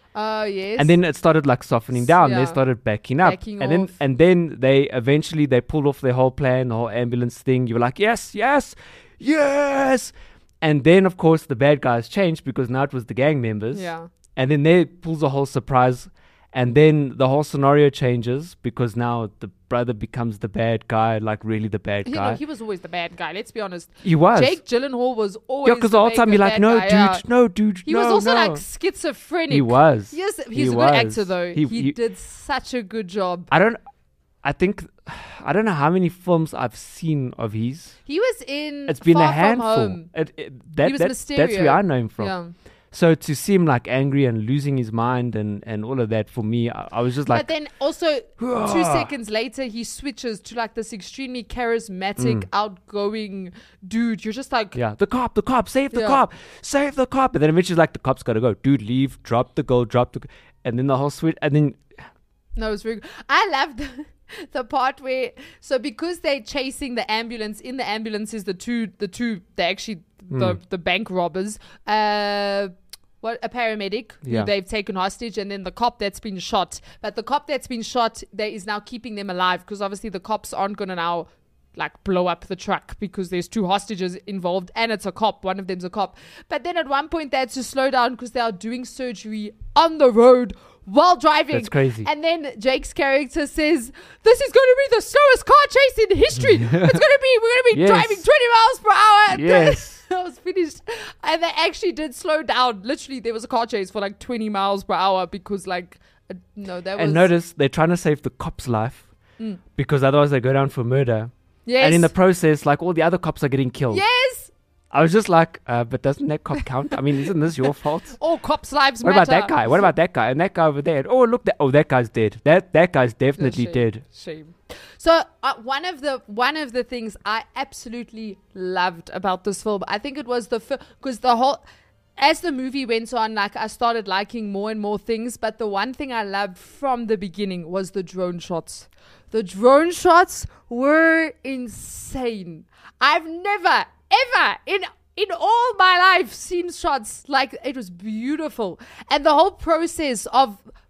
Oh, yes. And then it started like softening down. yeah. They started backing up, Backing and then off. and then they eventually they pulled off their whole plan, the whole ambulance thing. You were like, yes, yes, yes. And then of course the bad guys changed because now it was the gang members. Yeah. And then they pulls a whole surprise, and then the whole scenario changes because now the brother becomes the bad guy, like really the bad He, guy. no, he was always the bad guy. Let's be honest. He was. Jake Gyllenhaal was always. Yeah, 'cause the whole bad- time you're like, bad "No, guy, dude, yeah. no, dude, He was no, also no." like schizophrenic. He was. Yes, He he's a was. good actor though. He- He, he- did such a good job. I don't. I think I don't know how many films I've seen of his. He was in. It's been Far a From handful. Home. It, it, that, was that- that's where Mysterio. I know him from. Yeah. So to see him like angry and losing his mind and, and all of that for me, I, I was just like, but then also two Hurrah. seconds later he switches to like this extremely charismatic, Mm. outgoing dude. You're just like yeah, the cop, the cop, save the Yeah. cop, save the cop. And then eventually, like, the cop's got to go, dude, leave, drop the goal, drop the. g-" And then the whole suite, and then No, it was very good. I loved the, part where so because they're chasing the ambulance, in the ambulance is the two the two they actually the Hmm. the bank robbers. Uh what a paramedic Yeah. who they've taken hostage and then the cop that's been shot. But the cop that's been shot there is now keeping them alive because obviously the cops aren't gonna now like blow up the truck because there's two hostages involved and it's a cop. One of them's a cop. But then at one point they had to slow down because they are doing surgery on the road while driving. That's crazy. And then Jake's character says, "This is going to be the slowest car chase in history. it's going to be we're going to be Yes. driving 20 miles per hour." And Yes. I was finished, and they actually did slow down. Literally, there was a car chase for like 20 miles per hour because like uh, no, that was and notice they're trying to save the cop's life Mm. because otherwise they go down for murder. And Yes. in the process, like all the other cops are getting killed. yes. I was just like, uh, but doesn't that cop count? I mean, isn't this your fault? All cops' lives What matter. about that guy? What about that guy? And that guy over there? Oh, look! That, oh, that guy's dead. That that guy's definitely shame. dead. Shame. So uh, one of the one of the things I absolutely loved about this film, I think it was the because the whole as the movie went on, like I started liking more and more things. But the one thing I loved from the beginning was the drone shots. The drone shots were insane. I've never ever in in all my life seen shots like it was beautiful, and the whole process of